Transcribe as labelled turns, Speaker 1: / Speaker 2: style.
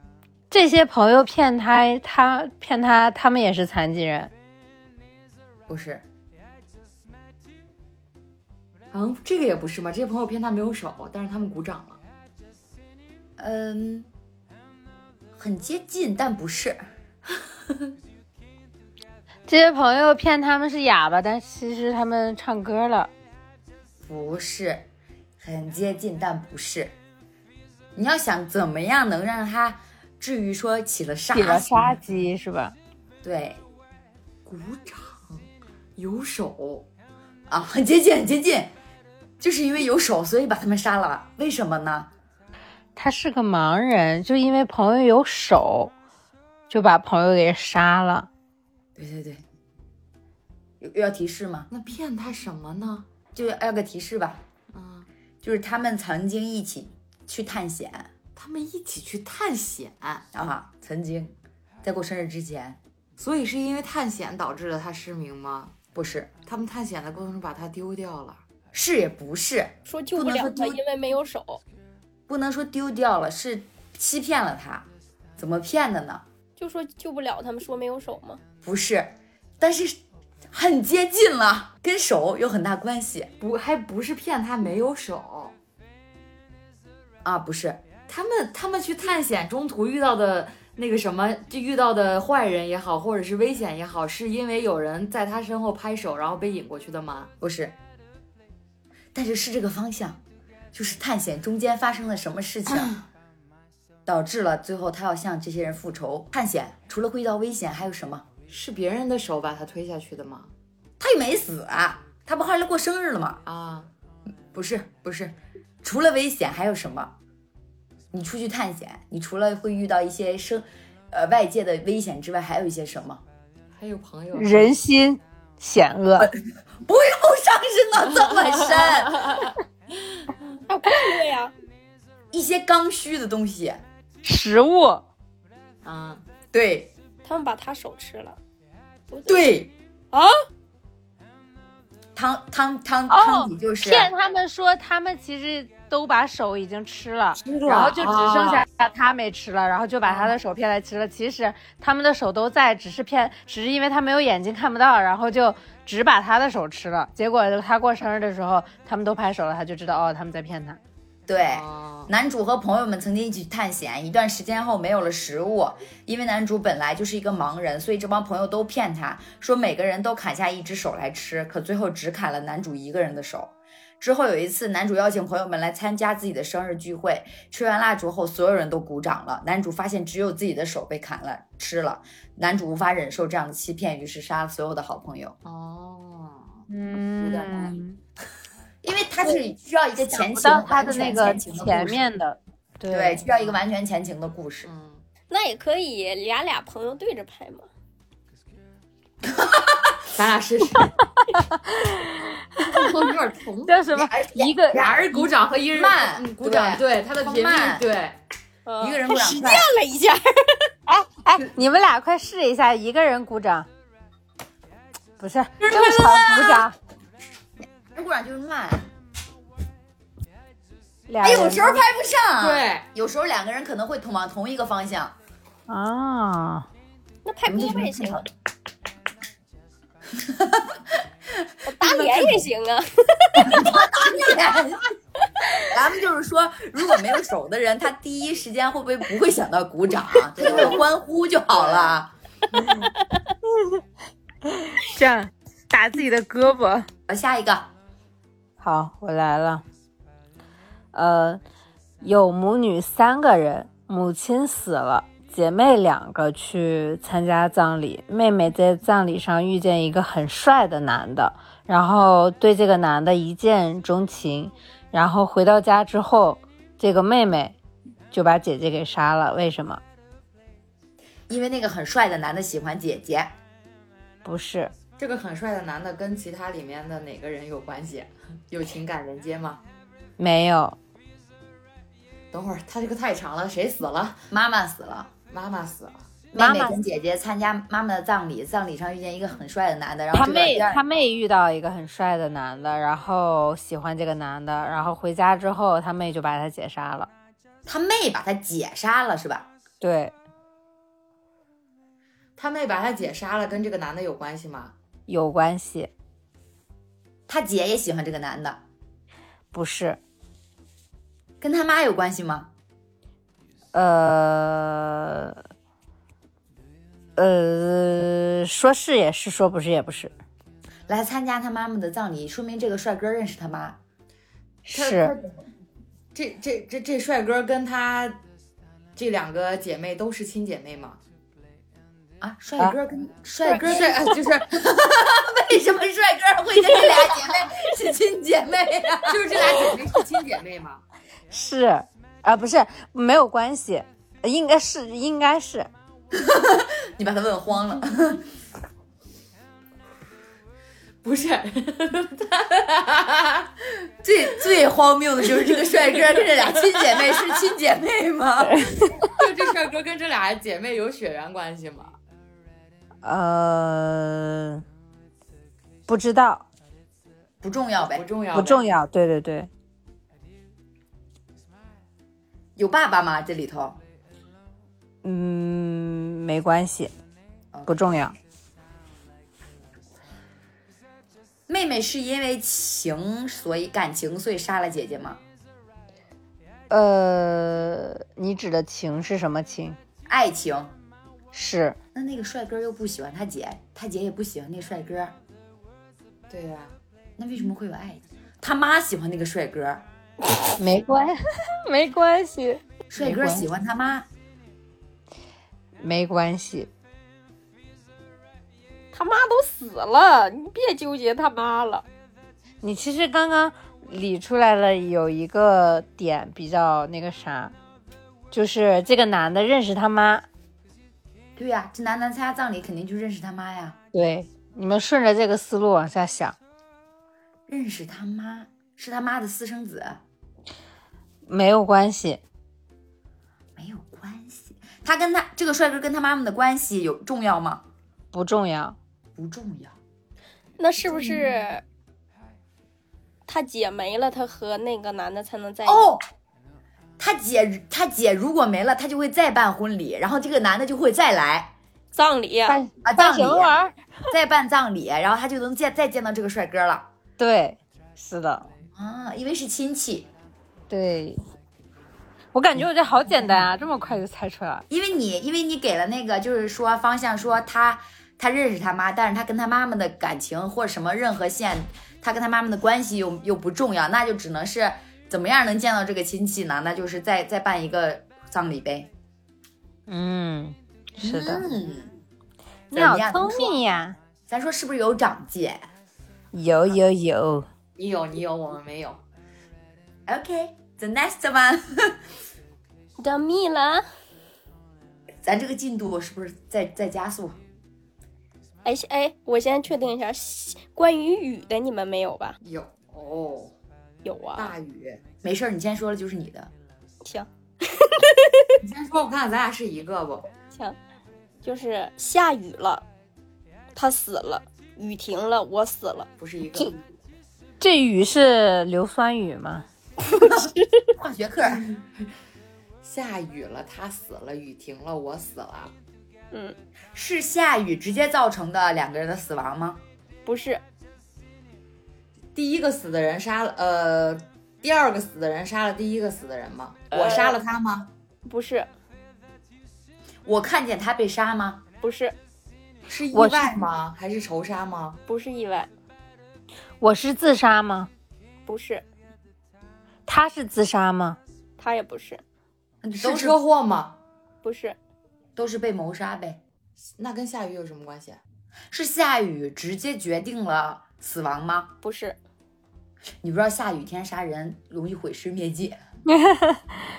Speaker 1: 这些朋友骗他，他骗他，他们也是残疾人。
Speaker 2: 不是，
Speaker 3: 嗯，这个也不是嘛。这些朋友骗他没有手，但是他们鼓掌了。
Speaker 2: 嗯，很接近，但不是。
Speaker 1: 这些朋友骗他们是哑巴，但其实他们唱歌了。
Speaker 2: 不是，很接近，但不是。你要想怎么样能让他至于说起了杀
Speaker 1: 比了
Speaker 2: 心
Speaker 1: 杀鸡是吧？
Speaker 2: 对
Speaker 3: 鼓掌，有手，
Speaker 2: 啊，很接近，很接近，就是因为有手，所以把他们杀了。为什么呢？
Speaker 1: 他是个盲人，就因为朋友有手，就把朋友给杀了。
Speaker 2: 对对对，有有要提示吗？
Speaker 3: 那骗他什么呢？
Speaker 2: 就要要个提示吧，
Speaker 3: 啊，
Speaker 2: 就是他们曾经一起去探险
Speaker 3: 他们一起去探险，
Speaker 2: 啊，曾经在过生日之前，
Speaker 3: 所以是因为探险导致了他失明吗？
Speaker 2: 不是
Speaker 3: 他们探险的过程中把他丢掉了。
Speaker 2: 是也不是，
Speaker 4: 说救
Speaker 2: 不
Speaker 4: 不
Speaker 2: 能
Speaker 4: 了
Speaker 2: 说
Speaker 4: 他，
Speaker 2: 丢
Speaker 4: 因为没有手，
Speaker 2: 不能说丢掉了，是欺骗了他，怎么骗的呢？
Speaker 4: 就说救不了他们，说没有手吗？
Speaker 2: 不是，但是很接近了，跟手有很大关系
Speaker 3: 不，还不是骗他没有手。
Speaker 2: 啊，不是
Speaker 3: 他们他们去探险中途遇到的那个什么，就遇到的坏人也好，或者是危险也好，是因为有人在他身后拍手，然后被引过去的吗？
Speaker 2: 不是，但是是这个方向，就是探险中间发生了什么事情，导致了最后他要向这些人复仇。探险除了会遇到危险，还有什么？
Speaker 3: 是别人的手把他推下去的吗？
Speaker 2: 他也没死啊，他不还来过生日了吗？
Speaker 3: 啊，
Speaker 2: 不是，不是，除了危险还有什么？你出去探险，你除了会遇到一些生，呃，外界的危险之外，还有一些什么？
Speaker 3: 还有朋友
Speaker 1: 人心险恶，
Speaker 2: 不用上升到这么深，
Speaker 4: 啊，对呀、
Speaker 2: 一些刚需的东西。
Speaker 1: 食物
Speaker 3: 啊，
Speaker 2: 对
Speaker 4: 他们把他手吃了。不
Speaker 2: 对，
Speaker 4: 啊，
Speaker 2: 汤汤汤
Speaker 1: 哦
Speaker 2: 汤底就是啊
Speaker 1: 骗他们说他们其实都把手已经吃了，
Speaker 3: 了
Speaker 1: 然后就只剩
Speaker 3: 啊
Speaker 1: 下他没吃了，然后就把他的手骗来吃了。其实他们的手都在，只是骗，只是因为他没有眼睛看不到，然后就只把他的手吃了。结果他过生日的时候，他们都拍手了，他就知道哦他们在骗他。
Speaker 2: 对。
Speaker 3: 啊
Speaker 2: 男主和朋友们曾经一起探险，一段时间后没有了食物，因为男主本来就是一个盲人，所以这帮朋友都骗他说每个人都砍下一只手来吃，可最后只砍了男主一个人的手。之后有一次，男主邀请朋友们来参加自己的生日聚会，吹完蜡烛后，所有人都鼓掌了。男主发现只有自己的手被砍了吃了，男主无法忍受这样的欺骗，于是杀了所有的好朋友，
Speaker 3: 哦，
Speaker 1: 嗯，
Speaker 2: 因为他是需要一个前
Speaker 1: 不
Speaker 2: 情
Speaker 1: 到他的
Speaker 2: 完全
Speaker 1: 那个
Speaker 2: 前情的故
Speaker 1: 前
Speaker 2: 事
Speaker 1: 面的，
Speaker 2: 对，需要一个完全前情的故事。
Speaker 3: 嗯，
Speaker 4: 那也可以，俩俩朋友对着拍嘛。
Speaker 3: 咱俩试试， 有点同。
Speaker 1: 叫什么
Speaker 2: 哎
Speaker 1: 一个
Speaker 3: 俩人鼓掌和一人
Speaker 2: 慢
Speaker 3: 嗯鼓掌，对他的
Speaker 2: 放
Speaker 3: 频率
Speaker 2: 慢，
Speaker 3: 对，
Speaker 4: 嗯
Speaker 2: 一个人
Speaker 4: 他
Speaker 2: 不两
Speaker 4: 实践
Speaker 2: 块
Speaker 4: 了一下，
Speaker 1: 哎，你们俩快试一下，一个人鼓掌，不是正常鼓掌，
Speaker 2: 如果就是慢，
Speaker 1: 俩
Speaker 2: 哎，
Speaker 1: 人
Speaker 2: 有时候拍不上，，
Speaker 3: 对，
Speaker 2: 有时候两个人可能会同往同一个方向。
Speaker 1: 啊，
Speaker 4: 嗯那拍胳膊也行，
Speaker 2: 常。
Speaker 4: 打脸也行啊。
Speaker 2: 咱们就是说，如果没有手的人，他第一时间会不会不会想到鼓 掌，他就会欢呼就好了。
Speaker 1: 这样打自己的胳膊。
Speaker 2: 好，下一个，
Speaker 1: 好，我来了。呃，有母女三个人，母亲死了，姐妹两个去参加葬礼，妹妹在葬礼上遇见一个很帅的男的，然后对这个男的一见钟情，然后回到家之后，这个妹妹就把姐姐给杀了，为什么？
Speaker 2: 因为那个很帅的男的喜欢姐姐，
Speaker 1: 不是，
Speaker 3: 这个很帅的男的跟其他里面的哪个人有关系？有情感连接吗？
Speaker 1: 没有，
Speaker 3: 等会儿他这个太长了，谁死了？
Speaker 2: 妈妈死了。
Speaker 3: 妈妈死了，
Speaker 2: 妹
Speaker 1: 妈
Speaker 2: 妹
Speaker 1: 妈
Speaker 2: 跟姐姐参加妈妈的葬礼，葬礼上遇见一个很帅的男的，然后
Speaker 1: 他
Speaker 2: 这个
Speaker 1: 妹
Speaker 2: 第二
Speaker 1: 他妹遇到一个很帅的男的，然后喜欢这个男的，然后回家之后，他妹就把他姐杀了。
Speaker 2: 他妹把他姐杀了是吧？
Speaker 1: 对，
Speaker 3: 他妹把他姐杀了，跟这个男的有关系吗？
Speaker 1: 有关系，
Speaker 2: 他姐也喜欢这个男的，
Speaker 1: 不是？
Speaker 2: 跟他妈有关系吗？
Speaker 1: 呃，呃，说是也是，说不是也不是，
Speaker 2: 来参加他妈妈的葬礼，说明这个帅哥认识他妈。
Speaker 1: 是
Speaker 3: 这这这这帅哥跟他这两个姐妹都是亲姐妹吗？
Speaker 2: 啊，帅哥跟、帅哥
Speaker 3: 帅哎就是
Speaker 2: 为什么帅哥会跟这俩姐妹是亲姐妹啊呀、
Speaker 3: 就是这俩姐妹是亲姐妹吗？
Speaker 1: 是啊、不是没有关系，应该是应该 是
Speaker 2: 你把他问慌了。
Speaker 3: 不是，
Speaker 2: 最最荒谬的就是这个帅哥跟这俩亲姐妹是亲姐妹吗？
Speaker 3: 就这帅哥跟这俩姐妹有血缘关系吗？
Speaker 1: 呃，不知道
Speaker 2: 不重要
Speaker 3: 不
Speaker 2: 呗。
Speaker 3: 重要，
Speaker 1: 不重。要，对对对，
Speaker 2: 有爸爸吗？这里头
Speaker 1: 嗯，没关系，不重要。
Speaker 2: 妹妹是因为情，所以感情，所以杀了姐姐吗？
Speaker 1: 呃，你指的情是什么情？
Speaker 2: 爱情。
Speaker 1: 是
Speaker 2: 那那个帅哥又不喜欢他姐，他姐也不喜欢那帅哥，
Speaker 3: 对呀、
Speaker 2: 那为什么会有爱情？他妈喜欢那个帅哥，
Speaker 1: 没关没关系，
Speaker 2: 帅
Speaker 1: 没
Speaker 2: 哥
Speaker 1: 关
Speaker 2: 喜欢他妈，
Speaker 1: 没关系。
Speaker 4: 他妈都死了，你别纠结他妈了。
Speaker 1: 你其实刚刚理出来了有一个点比较那个啥，就是这个男的认识他妈，
Speaker 2: 对呀、这男的参加葬礼肯定就认识他妈呀，
Speaker 1: 对，你们顺着这个思路往下想，
Speaker 2: 认识他妈是他妈的私生子，
Speaker 1: 没有关系，
Speaker 2: 没有关系。他跟他这个帅哥跟他妈妈的关系有重要吗？
Speaker 1: 不重要。
Speaker 2: 不重要。
Speaker 4: 那是不
Speaker 2: 嗯
Speaker 4: 是他姐没了，他和那个男的才能在一起？
Speaker 2: 哦，他姐他姐如果没了，他就会再办婚礼，然后这个男的就会再来
Speaker 4: 葬礼
Speaker 1: 办
Speaker 2: 啊
Speaker 1: 办
Speaker 2: 葬
Speaker 1: 什
Speaker 2: 礼
Speaker 1: 么，玩意儿？
Speaker 2: 再办葬礼，然后他就能见再见到这个帅哥了
Speaker 1: 对，是的，
Speaker 2: 啊，因为是亲戚。
Speaker 1: 对。我感觉我这好简单啊，这么快就猜出来了。
Speaker 2: 因为你因为你给了那个就是说方向，说他他认识他妈，但是他跟他妈妈的感情或者什么任何线，他跟他妈妈的关系又又不重要，那就只能是怎么样能见到这个亲戚呢？那就是再再办一个葬礼呗。
Speaker 1: 嗯，是的，
Speaker 2: 嗯，
Speaker 1: 你好聪明呀！
Speaker 2: 咱说是不是有长进
Speaker 1: 有有有，
Speaker 3: 你有你有，我们没有。
Speaker 2: ？OK，the、next one，
Speaker 4: 的蜜了
Speaker 2: 咱这个进度是不是再再加速？
Speaker 4: 哎哎，我先确定一下，关于雨的你们没有吧？
Speaker 3: 有哦，
Speaker 4: 有啊，
Speaker 3: 大雨。
Speaker 2: 没事儿，你先说了就是你 的。
Speaker 4: 行
Speaker 3: 你先说，我看看咱俩是一个不？
Speaker 4: 行，就是下雨了，他死了，雨停了，我死了，
Speaker 3: 不是一 个。
Speaker 1: 这雨是硫酸雨吗？
Speaker 2: 化学课，
Speaker 3: 下雨了，他死了；雨停了，我死了。
Speaker 4: 嗯，
Speaker 2: 是下雨直接造成的两个人的死亡吗？
Speaker 4: 不是，
Speaker 3: 第一个死的人杀了，呃，第二个死的人杀了第一个死的人吗？
Speaker 1: 呃
Speaker 3: 我杀了他吗？
Speaker 4: 不是，
Speaker 2: 我看见他被杀吗？
Speaker 4: 不是，
Speaker 3: 是意
Speaker 1: 我是
Speaker 3: 外吗？还是仇杀吗？
Speaker 4: 不是意外，
Speaker 1: 我是自杀吗？
Speaker 4: 不是，
Speaker 1: 他是自杀吗？
Speaker 4: 他也不是，
Speaker 2: 那就是都是
Speaker 3: 车祸吗？
Speaker 4: 不是，
Speaker 2: 都是被谋杀呗。
Speaker 3: 那跟下雨有什么关系？
Speaker 2: 是下雨直接决定了死亡吗？
Speaker 4: 不是，
Speaker 2: 你不知道下雨天杀人容易毁尸灭迹，